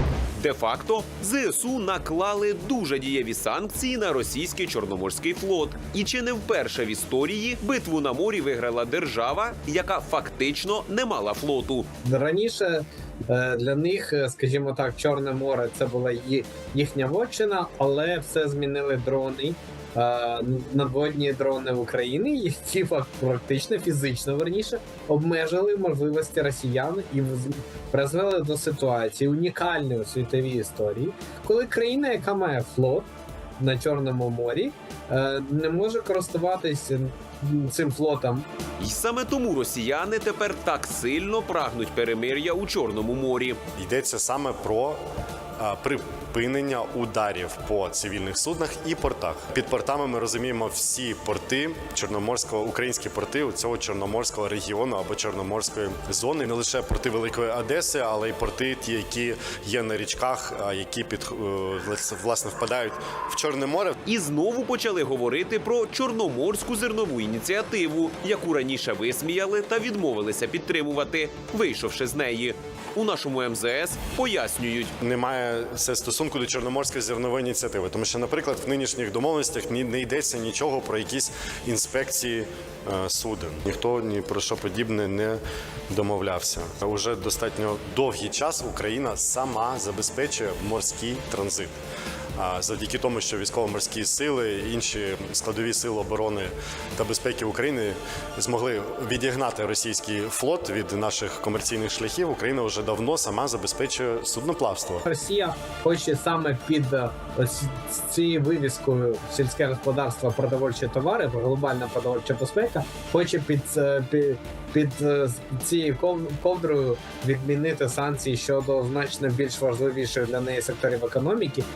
Де-факто ЗСУ наклали дуже дієві санкції на російський чорноморський флот. І чи не вперше в історії битву на морі виграла держава, яка фактично не мала флоту. Раніше для них, е, скажімо так, Чорне море це була їхня вотчина, але все змінили дрони. е, Надводні дрони в Україні, які практично фізично верніше обмежили можливості росіян і призвели до ситуації унікальної у світовій історії, коли країна, яка має флот на Чорному морі, е, не може користуватися цим флотом І саме тому росіяни тепер так сильно прагнуть перемир'я у Чорному морі. Йдеться саме про припинення ударів по цивільних суднах і портах. Під портами ми розуміємо всі порти чорноморського, українські порти у цього чорноморського регіону або чорноморської зони. Не лише порти Великої Одеси, але й порти, ті, які є на річках, які під е, власне впадають в Чорне море. І знову почали говорити про чорноморську зернову ініціативу, яку раніше висміяли та відмовилися підтримувати, вийшовши з неї. У нашому МЗС пояснюють, Немає це стосунку до чорноморської зернової ініціативи, тому що, наприклад, в нинішніх домовленостях ні не йдеться нічого про якісь інспекції е, суден. Ніхто ні про що подібне не домовлявся. Уже достатньо довгий час Україна сама забезпечує морський транзит. А завдяки тому, що військово-морські сили, інші складові сили оборони та безпеки України змогли відігнати російський флот від наших комерційних шляхів, Україна вже давно сама забезпечує судноплавство. Росія хоче саме під е, ось цією вивіскою сільське господарство продовольчі товари, глобальна продовольча безпека, хоче під, е, під, під е, цією ков- ковдрою відмінити санкції щодо значно більш важливіших для неї секторів економіки.